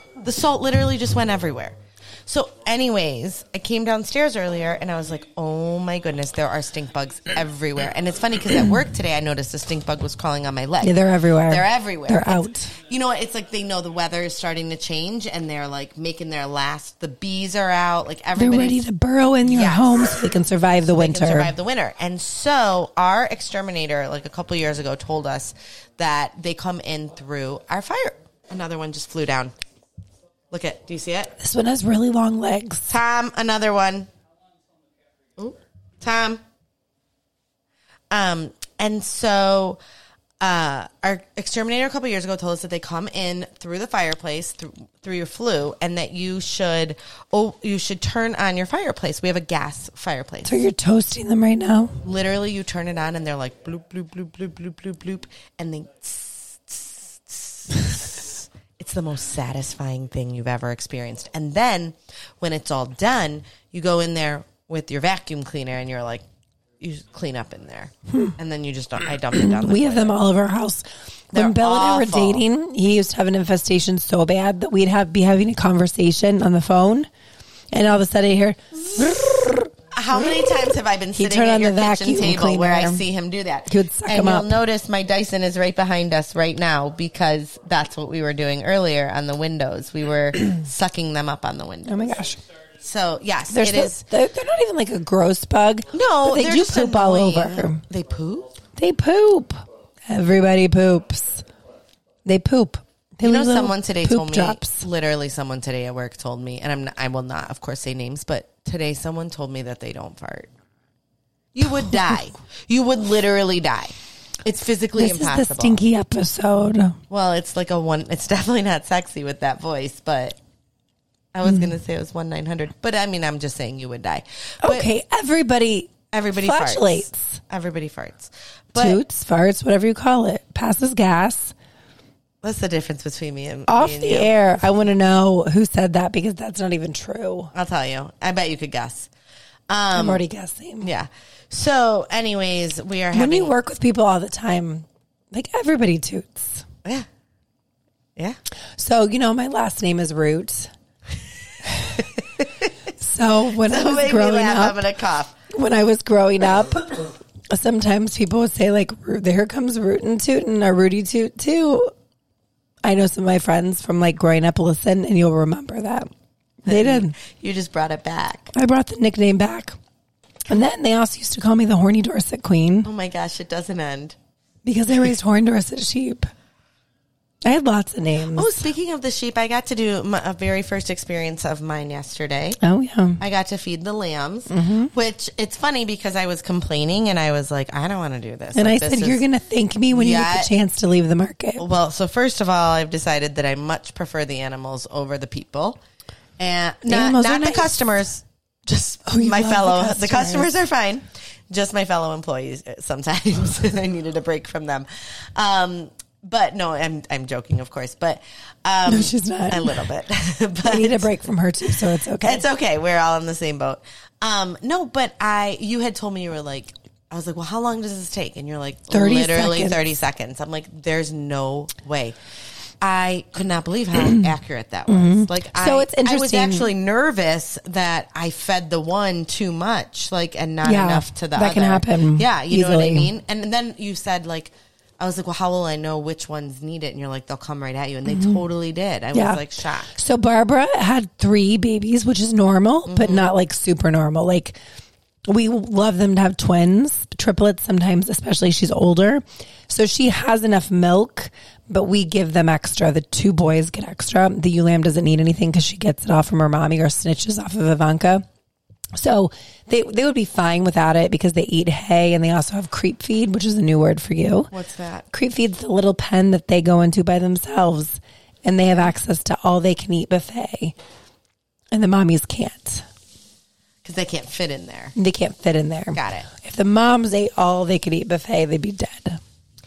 The salt literally just went everywhere. So, anyways, I came downstairs earlier and I was like, "Oh my goodness, there are stink bugs everywhere." And it's funny because at work today, I noticed a stink bug was crawling on my leg. Yeah, they're everywhere. They're everywhere. They're It's- out. You know, what? it's like they know the weather is starting to change, and they're like making their last. The bees are out. Like They're everybody's ready to burrow in your Yes. home so they can survive the winter. can survive the winter. And so our exterminator, like a couple years ago, told us that they come in through our fire. Another one just flew down. Look at, do you see it? This one has really long legs. Tom, another one. Ooh, Tom. Um, And so uh, our exterminator a couple years ago told us that they come in through the fireplace through, through your flue and that you should oh you should turn on your fireplace. We have a gas fireplace. So you're toasting them right now. Literally you turn it on and they're like bloop bloop bloop bloop bloop bloop bloop and they tss, tss, tss. It's the most satisfying thing you've ever experienced. And then when it's all done, you go in there with your vacuum cleaner and you're like you clean up in there. and then you just don't I dump it down the Hmm. We have them all over our house. They're when Bill and I awful. were dating, he used to have an infestation so bad that we'd have be having a conversation on the phone, and all of a sudden I hear, How many times have I been sitting turned at on your the kitchen vacuum table where I cleaner. see him do that? He would suck and him you'll up. notice my Dyson is right behind us right now because that's what we were doing earlier on the windows. We were sucking them up on the window. "Oh my gosh, So yes, they're, it so- is. they're, they're not even like a gross bug. No, but they they're do just poop all annoying. over. They poop. They poop. Everybody poops. They poop. They You know, leave little someone today poop told me. drops. Literally, someone today at work told me, and I'm not, I will not, of course, say names, but today someone told me that they don't fart. You would die. you would literally die. It's physically This impossible. is the stinky episode. Well, it's like a one. It's definitely not sexy with that voice, but I Hmm. was gonna say it was one nine hundred. But I mean, I'm just saying you would die. But Okay, everybody, everybody farts. flatulates, Everybody farts. But toots, farts, whatever you call it, passes gas. what's the difference between me and off me and the you? air. I want to know who said that because that's not even true. I'll tell you. I bet you could guess. I'm already guessing. Yeah. So, anyways, we are When having. you work with people all the time, like everybody toots. yeah. Yeah. So you know, my last name is Root. so when I was Make me growing laugh. I'm up, gonna cough. when I was growing up, sometimes people would say like, "Root- "Here comes Root and Tootin' or Rudy Toot too." I know some of my friends from like growing up listen, and you'll remember that they did. You just brought it back. I brought the nickname back. And then they also used to call me the horny Dorset queen Oh my gosh, it doesn't end. because I raised horned Dorset sheep. I had lots of names. Oh, speaking of the sheep, I got to do my, a very first experience of mine yesterday. Oh, yeah. I got to feed the lambs, Mm-hmm. which it's funny because I was complaining and I was like, I don't want to do this. And I Like, this said, is- You're going to thank me when you Yeah. get the chance to leave the market. well. So first of all, I've decided that I much prefer the animals over the people, and not, Animals are not the nice. customers. Just Oh, you my love the fellow. The customers. customers are fine. Just my fellow employees. uh, Sometimes I needed a break from them. Um, but no, I'm I'm joking, of course. But um, No, she's not. a little bit. but I need a break from her too, so it's okay. It's okay. We're all in the same boat. Um, no, but I, you had told me you were like, I was like, well, how long does this take? And you're like, 30 literally seconds. 30 seconds. I'm like, there's no way. I could not believe how accurate that was. Like, Mm-hmm. So I, it's I was interesting. actually nervous that I fed the one too much, like, and not Yeah, enough to the other. that can happen Yeah, you know what I easily. mean. And then you said like. I was like, well, how will I know which ones need it? And you're like, they'll come right at you. And they totally did. I Mm-hmm. Yeah. was like shocked. So Barbara had three babies, which is normal, but Mm-hmm. not like super normal. Like we love them to have twins, triplets sometimes, especially she's older. So she has enough milk, but we give them extra. The two boys get extra. The ewe lamb doesn't need anything because she gets it off from her mommy or snitches off of Ivanka. So they they would be fine without it because they eat hay and they also have creep feed, which is a new word for you. What's that? Creep feed's the little pen that they go into by themselves and they have access to all they can eat buffet. And the mommies can't. Because they can't fit in there. They can't fit in there. Got it. If the moms ate all they could eat buffet, they'd be dead.